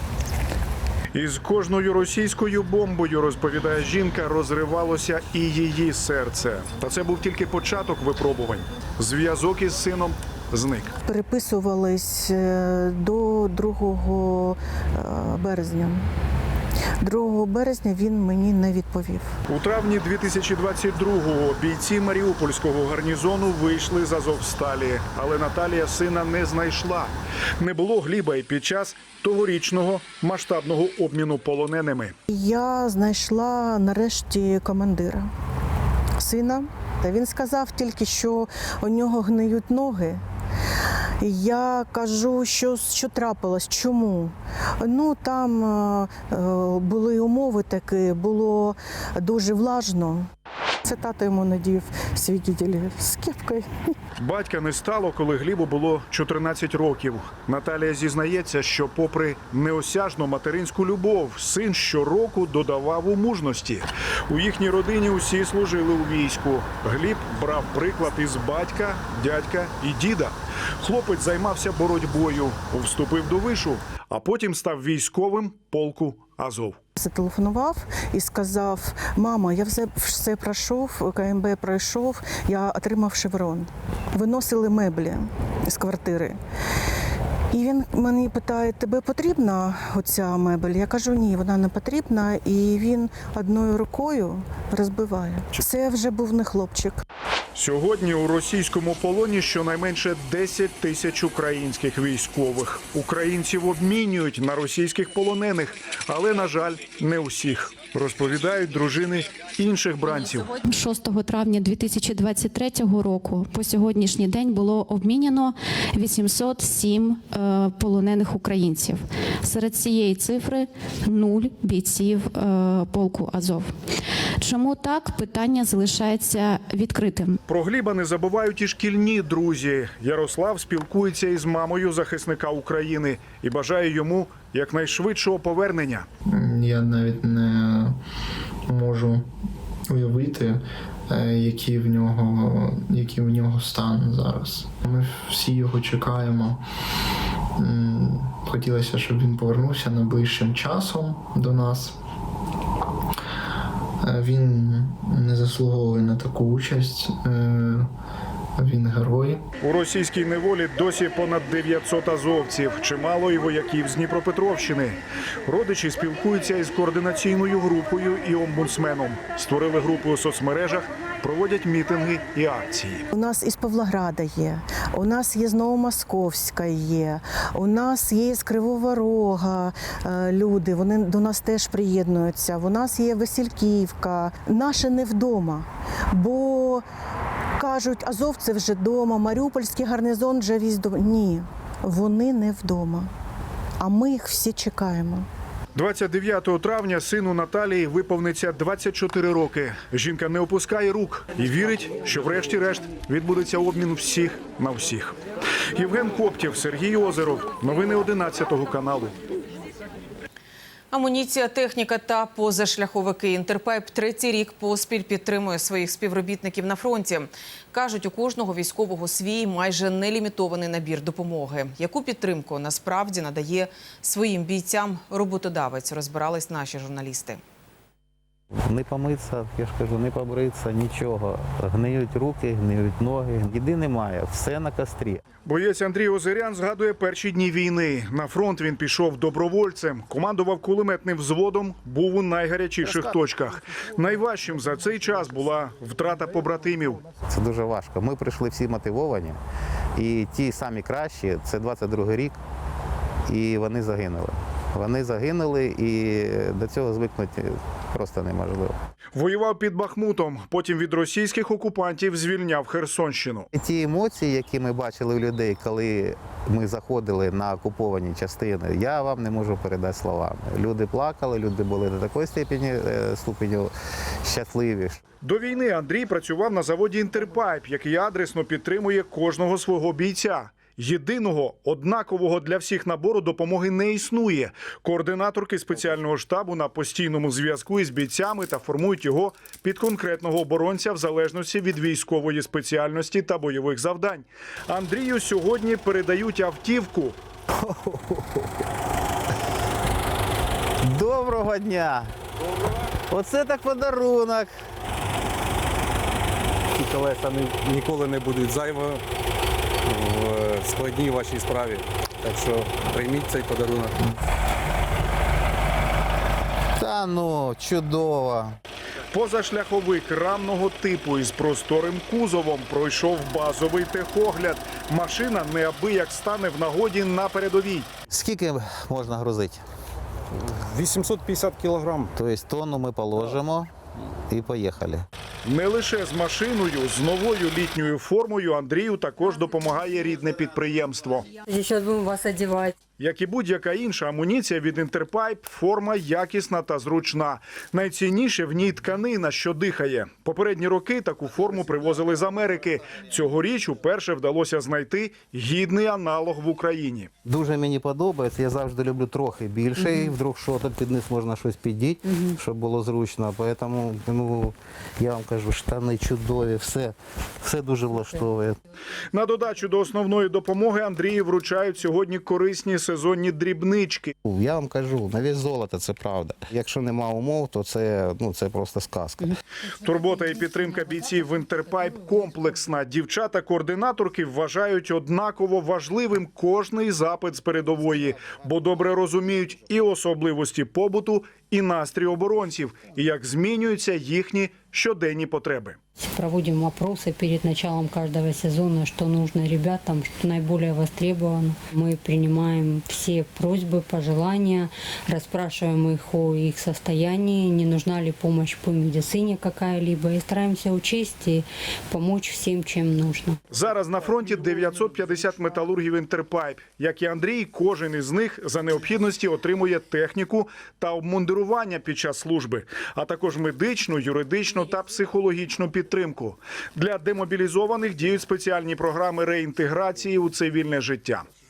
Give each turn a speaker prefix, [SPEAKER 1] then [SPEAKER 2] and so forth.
[SPEAKER 1] Із кожною російською бомбою, розповідає жінка, розривалося і її серце. Та це був тільки початок випробувань. Зв'язок із сином зник.
[SPEAKER 2] Переписувались е, до 2 е, березня. 2 березня він мені не відповів.
[SPEAKER 1] У травні 2022-го бійці Маріупольського гарнізону вийшли з Азовсталі, але Наталія сина не знайшла. Не було Гліба і під час тогорічного масштабного обміну полоненими.
[SPEAKER 2] Я знайшла нарешті командира сина. Та він сказав тільки, що у нього гниють ноги. Я кажу, що, що трапилось, чому? Ну там е, е, були умови такі, було дуже влажно. Це тато йому надів свідетелі з кепкою.
[SPEAKER 1] Батька не стало, коли Глібу було 14 років. Наталія зізнається, що, попри неосяжну материнську любов, син щороку додавав у мужності. У їхній родині усі служили у війську. Гліб брав приклад із батька, дядька і діда. Хлопець займався боротьбою, вступив до вишу, а потім став військовим полку Азов.
[SPEAKER 2] Зателефонував і сказав: Мама, я все, все пройшов, КМБ пройшов, я отримав шеврон. Виносили меблі з квартири. І він мені питає: тебе потрібна оця мебель? Я кажу, ні, вона не потрібна. І він одною рукою розбиває. Це вже був не хлопчик.
[SPEAKER 1] Сьогодні у російському полоні щонайменше 10 тисяч українських військових. Українців обмінюють на російських полонених, але на жаль, не усіх. Розповідають дружини інших бранців.
[SPEAKER 3] 6 травня 2023 року по сьогоднішній день було обміняно 807 е, полонених українців. Серед цієї цифри нуль бійців е, полку Азов. Чому так? Питання залишається відкритим.
[SPEAKER 1] Про Гліба не забувають і шкільні друзі. Ярослав спілкується із мамою захисника України і бажає йому якнайшвидшого повернення.
[SPEAKER 4] Я навіть не можу уявити, е, який в нього, який в нього стан зараз. Ми всі його чекаємо. Хотілося, щоб він повернувся найближчим часом до нас. Е, Він не заслуговує на таку участь. Він герой.
[SPEAKER 1] У російській неволі досі понад 900 азовців, чимало і вояків з Дніпропетровщини. Родичі спілкуються із координаційною групою і омбудсменом. Створили групи у соцмережах, проводять мітинги і акції.
[SPEAKER 2] У нас із Павлограда є, у нас є з Новомосковська є, у нас є з Кривого Рога е, люди, вони до нас теж приєднуються. У нас є Васильківка. Наше не вдома, бо кажуть, азовці вже вдома, Маріупольський гарнізон вже весь вдома. Ні, вони не вдома. А ми їх всі чекаємо.
[SPEAKER 1] 29 травня сину Наталії виповниться 24 роки. Жінка не опускає рук і вірить, що врешті-решт відбудеться обмін всіх на всіх. Євген Коптєв, Сергій Озеров. Новини 11 каналу.
[SPEAKER 5] Амуніція, техніка та позашляховики. Інтерпайп третій рік поспіль підтримує своїх співробітників на фронті. Кажуть, у кожного військового свій майже нелімітований набір допомоги. Яку підтримку насправді надає своїм бійцям роботодавець? Розбирались наші журналісти.
[SPEAKER 6] Не помитися, я ж кажу, не побритися, нічого. Гниють руки, гниють ноги. Їди немає, все на кострі.
[SPEAKER 1] Боєць Андрій Озерян згадує перші дні війни. На фронт він пішов добровольцем, командував кулеметним взводом, був у найгарячіших точках. Найважчим за цей час була втрата побратимів.
[SPEAKER 6] Це дуже важко. Ми прийшли всі мотивовані, і ті самі кращі, це 22 рік, і вони загинули. Вони загинули, і до цього звикнути просто неможливо.
[SPEAKER 1] Воював під Бахмутом, потім від російських окупантів звільняв Херсонщину.
[SPEAKER 6] Ті емоції, які ми бачили у людей, коли ми заходили на окуповані частини, я вам не можу передати словами. Люди плакали, люди були до такої степені е, ступеню щасливі.
[SPEAKER 1] До війни Андрій працював на заводі Інтерпайп, який адресно підтримує кожного свого бійця. Єдиного однакового для всіх набору допомоги не існує. Координаторки спеціального штабу на постійному зв'язку із бійцями та формують його під конкретного оборонця в залежності від військової спеціальності та бойових завдань. Андрію сьогодні передають автівку.
[SPEAKER 6] Доброго дня! Оце так подарунок.
[SPEAKER 7] Ці колеса ніколи не будуть зайво в складній вашій справі. Так що прийміть цей подарунок.
[SPEAKER 6] Та ну, чудово.
[SPEAKER 1] Позашляховик рамного типу із просторим кузовом пройшов базовий техогляд. Машина неабияк стане в нагоді на передовій.
[SPEAKER 6] Скільки можна грузити?
[SPEAKER 7] 850 кілограм.
[SPEAKER 6] Тобто тонну ми положимо і поїхали.
[SPEAKER 1] Не лише з машиною, з новою літньою формою Андрію також допомагає рідне підприємство.
[SPEAKER 8] Що будемо вас одевать.
[SPEAKER 1] Як і будь-яка інша амуніція від Інтерпайп, форма якісна та зручна. Найцінніше в ній тканина, що дихає. Попередні роки таку форму привозили з Америки. Цьогоріч уперше вдалося знайти гідний аналог в Україні.
[SPEAKER 6] Дуже мені подобається. Я завжди люблю трохи більше. і Вдруг що тут під низ можна щось піддіти, щоб було зручно. Тому ну, я вам кажу, штани чудові, все, все дуже влаштовує.
[SPEAKER 1] На додачу до основної допомоги Андрію вручають сьогодні корисні сезонні дрібнички.
[SPEAKER 6] Я вам кажу, на весь золото це правда. Якщо нема умов, то це, ну, це просто сказка.
[SPEAKER 1] Турбота і підтримка бійців в Інтерпайп комплексна. Дівчата-координаторки вважають однаково важливим кожний запит з передової, бо добре розуміють і особливості побуту, і настрій оборонців, і як змінюються їхні щоденні потреби.
[SPEAKER 8] Проводим опросы перед началом каждого сезона, что нужно ребятам, что наиболее востребовано. Мы принимаем все просьбы, пожелания, расспрашиваем их о их состоянии, не нужна ли помощь по медицине какая-либо, и стараемся учесть и помочь всем, чем нужно.
[SPEAKER 1] Зараз на фронті 950 металургів інтерпайп. Як і Андрій, кожен із них за необхідності отримує техніку та обмундирування під час служби, а також медичну, юридичну та психологічну підтримку. Для демобілізованих діють спеціальні програми реінтеграції у цивільне життя.